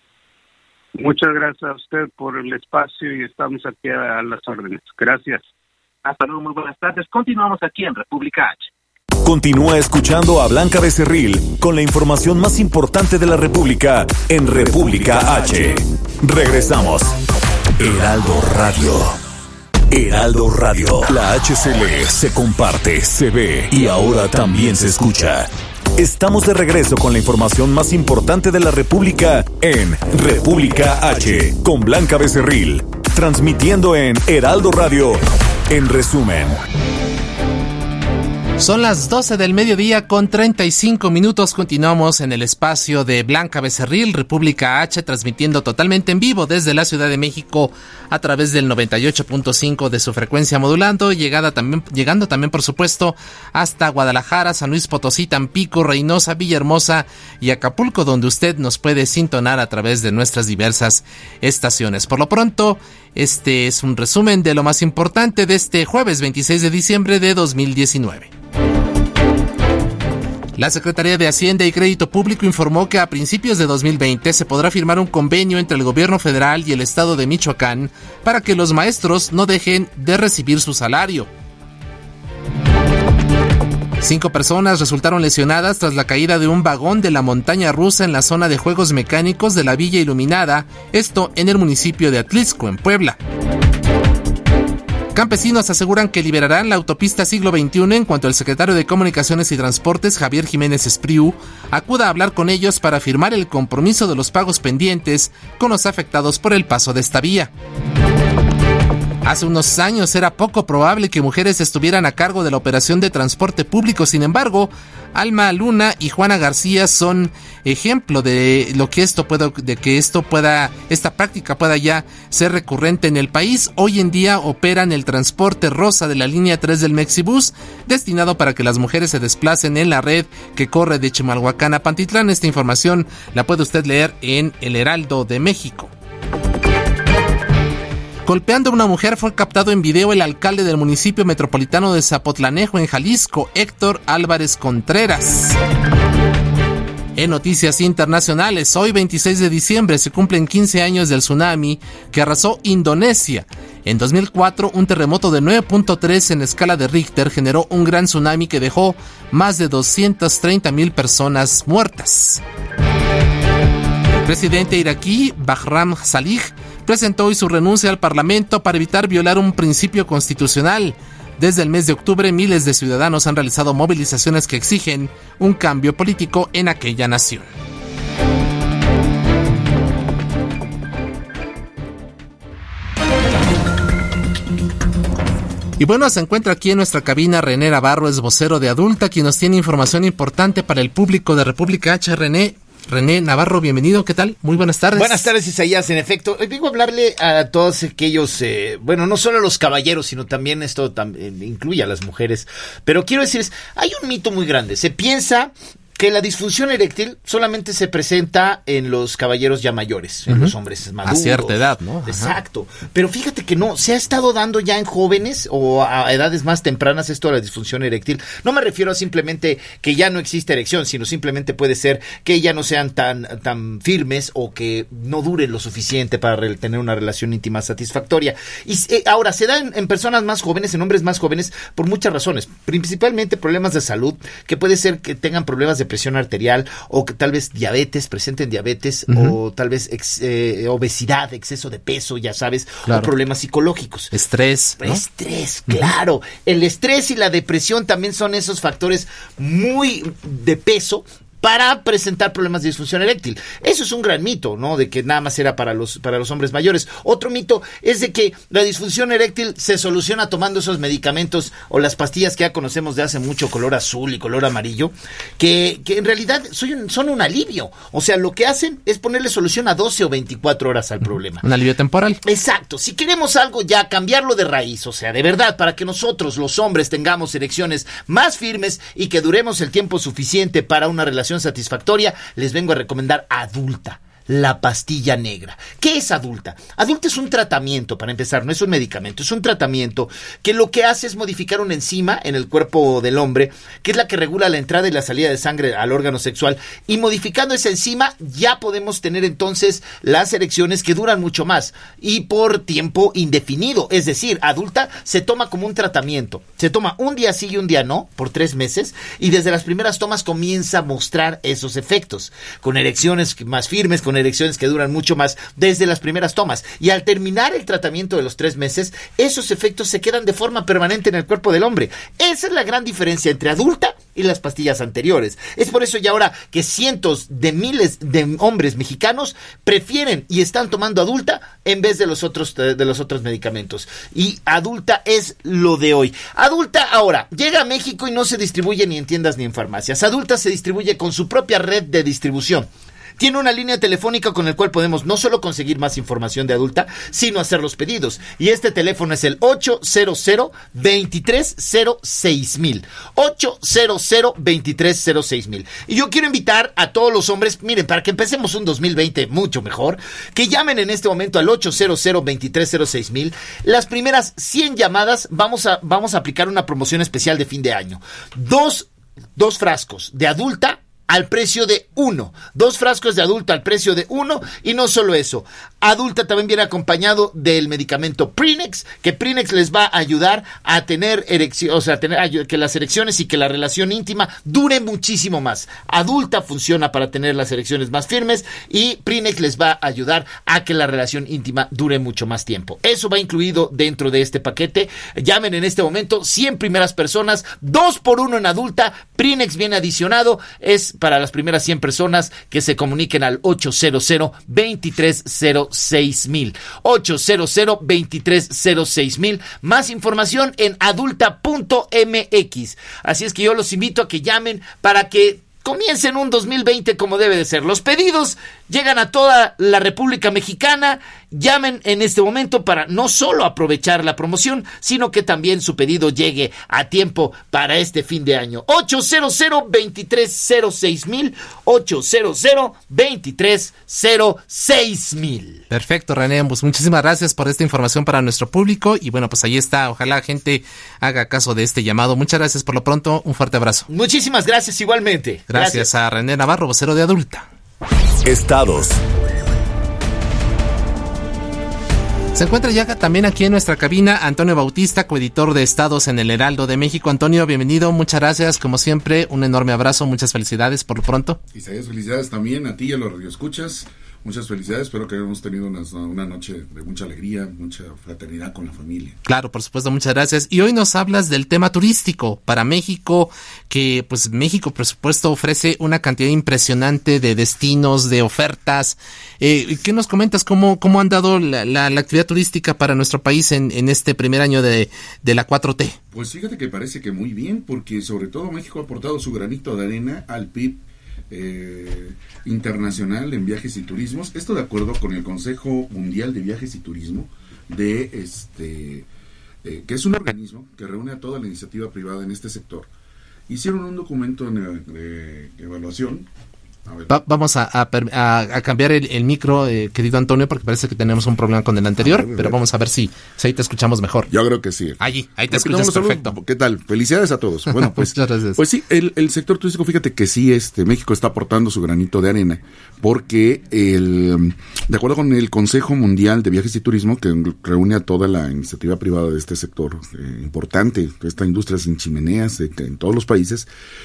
Muchas gracias a usted por el espacio y estamos aquí a las órdenes. Gracias. Hasta luego, muy buenas tardes. Continuamos aquí en República H. Continúa escuchando a Blanca Becerril con la información más importante de la República en República H. Regresamos. Heraldo Radio. Heraldo Radio. La HCL se comparte, se ve y ahora también se escucha. Estamos de regreso con la información más importante de la República en República H con Blanca Becerril, transmitiendo en Heraldo Radio. En resumen. Son las 12 del mediodía con 35 minutos. Continuamos en el espacio de Blanca Becerril, República H, transmitiendo totalmente en vivo desde la Ciudad de México a través del 98.5 de su frecuencia modulando, llegada también, llegando también, por supuesto, hasta Guadalajara, San Luis Potosí, Tampico, Reynosa, Villahermosa y Acapulco, donde usted nos puede sintonar a través de nuestras diversas estaciones. Por lo pronto, este es un resumen de lo más importante de este jueves 26 de diciembre de 2019. La Secretaría de Hacienda y Crédito Público informó que a principios de 2020 se podrá firmar un convenio entre el gobierno federal y el estado de Michoacán para que los maestros no dejen de recibir su salario. Cinco personas resultaron lesionadas tras la caída de un vagón de la montaña rusa en la zona de juegos mecánicos de la Villa Iluminada, esto en el municipio de Atlisco, en Puebla. Campesinos aseguran que liberarán la autopista siglo XXI en cuanto el secretario de Comunicaciones y Transportes, Javier Jiménez Espriu, acuda a hablar con ellos para firmar el compromiso de los pagos pendientes con los afectados por el paso de esta vía. Hace unos años era poco probable que mujeres estuvieran a cargo de la operación de transporte público, sin embargo, Alma Luna y Juana García son ejemplo de lo que esto pueda, de que esto pueda, esta práctica pueda ya ser recurrente en el país. Hoy en día operan el transporte rosa de la línea 3 del Mexibus, destinado para que las mujeres se desplacen en la red que corre de Chimalhuacán a Pantitlán. Esta información la puede usted leer en El Heraldo de México. Golpeando a una mujer fue captado en video el alcalde del municipio metropolitano de Zapotlanejo en Jalisco, Héctor Álvarez Contreras. En noticias internacionales, hoy 26 de diciembre se cumplen 15 años del tsunami que arrasó Indonesia. En 2004, un terremoto de 9.3 en escala de Richter generó un gran tsunami que dejó más de 230 mil personas muertas. El presidente iraquí Bahram Salih presentó hoy su renuncia al Parlamento para evitar violar un principio constitucional. Desde el mes de octubre, miles de ciudadanos han realizado movilizaciones que exigen un cambio político en aquella nación. Y bueno, se encuentra aquí en nuestra cabina René Navarro, es vocero de Adulta, quien nos tiene información importante para el público de República H. René, René Navarro, bienvenido, ¿qué tal? Muy buenas tardes. Buenas tardes, Isaías. En efecto, hoy vengo a hablarle a todos aquellos, eh, bueno, no solo a los caballeros, sino también esto también incluye a las mujeres. Pero quiero decirles, hay un mito muy grande. Se piensa que la disfunción eréctil solamente se presenta en los caballeros ya mayores, en los hombres maduros. A cierta edad, ¿no? Ajá. Exacto. Pero fíjate que no, se ha estado dando ya en jóvenes o a edades más tempranas esto de la disfunción eréctil. No me refiero a simplemente que ya no existe erección, sino simplemente puede ser que ya no sean tan, tan firmes o que no duren lo suficiente para tener una relación íntima satisfactoria. Y eh, ahora, se da en, en personas más jóvenes, en hombres más jóvenes, por muchas razones. Principalmente problemas de salud, que puede ser que tengan problemas de presión arterial o que tal vez diabetes, presenten diabetes o tal vez eh, obesidad, exceso de peso, ya sabes, o problemas psicológicos. Estrés. Estrés, claro. El estrés y la depresión también son esos factores muy de peso para presentar problemas de disfunción eréctil. Eso es un gran mito, ¿no? De que nada más era para los, para los hombres mayores. Otro mito es de que la disfunción eréctil se soluciona tomando esos medicamentos o las pastillas que ya conocemos de hace mucho, color azul y color amarillo, que, que en realidad son, son un alivio. O sea, lo que hacen es ponerle solución a 12 o 24 horas al problema. Un alivio temporal. Exacto. Si queremos algo ya, cambiarlo de raíz, o sea, de verdad, para que nosotros, los hombres, tengamos erecciones más firmes y que duremos el tiempo suficiente para una relación satisfactoria, les vengo a recomendar adulta la pastilla negra. ¿Qué es adulta? Adulta es un tratamiento, para empezar, no es un medicamento, es un tratamiento que lo que hace es modificar una enzima en el cuerpo del hombre, que es la que regula la entrada y la salida de sangre al órgano sexual, y modificando esa enzima ya podemos tener entonces las erecciones que duran mucho más y por tiempo indefinido, es decir, adulta se toma como un tratamiento, se toma un día sí y un día no, por tres meses, y desde las primeras tomas comienza a mostrar esos efectos, con erecciones más firmes, con erecciones que duran mucho más desde las primeras tomas. Y al terminar el tratamiento de los tres meses, esos efectos se quedan de forma permanente en el cuerpo del hombre. Esa es la gran diferencia entre adulta y las pastillas anteriores. Es por eso y ahora que cientos de miles de hombres mexicanos prefieren y están tomando adulta en vez de los otros de los otros medicamentos. Y adulta es lo de hoy. Adulta ahora llega a México y no se distribuye ni en tiendas ni en farmacias. Adulta se distribuye con su propia red de distribución tiene una línea telefónica con el cual podemos no solo conseguir más información de adulta, sino hacer los pedidos. Y este teléfono es el 800 2306 mil. 800 2306 mil. Y yo quiero invitar a todos los hombres, miren, para que empecemos un 2020 mucho mejor, que llamen en este momento al 800 2306 mil. Las primeras 100 llamadas vamos a, vamos a aplicar una promoción especial de fin de año. Dos, dos frascos de adulta al precio de uno. Dos frascos de adulta al precio de uno. Y no solo eso adulta también viene acompañado del medicamento Prinex, que Prinex les va a ayudar a tener erección, o sea, tener, que las erecciones y que la relación íntima dure muchísimo más. Adulta funciona para tener las erecciones más firmes y Prinex les va a ayudar a que la relación íntima dure mucho más tiempo. Eso va incluido dentro de este paquete. Llamen en este momento 100 primeras personas, 2 por 1 en adulta, Prinex viene adicionado, es para las primeras 100 personas que se comuniquen al 800 2300 2306000. 800-2306000. Más información en adulta.mx. Así es que yo los invito a que llamen para que comiencen un 2020 como debe de ser. Los pedidos llegan a toda la República Mexicana. Llamen en este momento para no solo aprovechar la promoción, sino que también su pedido llegue a tiempo para este fin de año. 800 2306 mil 800 2306 mil. Perfecto, René. Pues muchísimas gracias por esta información para nuestro público. Y bueno, pues ahí está. Ojalá la gente haga caso de este llamado. Muchas gracias por lo pronto. Un fuerte abrazo. Muchísimas gracias igualmente. Gracias, a René Navarro, vocero de adulta. Estados. Se encuentra ya también aquí en nuestra cabina Antonio Bautista, coeditor de Estados en el Heraldo de México. Antonio, bienvenido, muchas gracias, como siempre, un enorme abrazo, muchas felicidades por lo pronto. Isaías, felicidades también a ti y a los radioescuchas. Muchas felicidades, espero que hayamos tenido una, una, noche de mucha alegría, mucha fraternidad con la familia. Claro, por supuesto, muchas gracias. Y hoy nos hablas del tema turístico para México, que pues México, por supuesto, ofrece una cantidad impresionante de destinos, de ofertas. Eh, ¿Qué nos comentas? ¿Cómo, cómo han dado la, la, actividad turística para nuestro país en, en este primer año de, de la 4T? Pues fíjate que parece que muy bien, porque sobre todo México ha aportado su granito de arena al PIB eh, internacional en viajes y turismos. Esto de acuerdo con el Consejo Mundial de Viajes y Turismo, de este, eh, que es un organismo que reúne a toda la iniciativa privada en este sector. Hicieron un documento de evaluación vamos a, cambiar el, micro, eh, querido Antonio, porque parece que tenemos un problema con el anterior, pero vamos a ver si, ahí te escuchamos mejor. Yo creo que sí. Allí, ahí te escuchas perfecto. ¿Qué tal? Felicidades a todos. Bueno, pues, pues sí, el, sector turístico, fíjate que sí, este México está aportando su granito de arena, porque el, de acuerdo con el Consejo Mundial de Viajes y Turismo, que reúne a toda la iniciativa privada de este sector eh, importante, esta industria sin chimeneas en todos los países,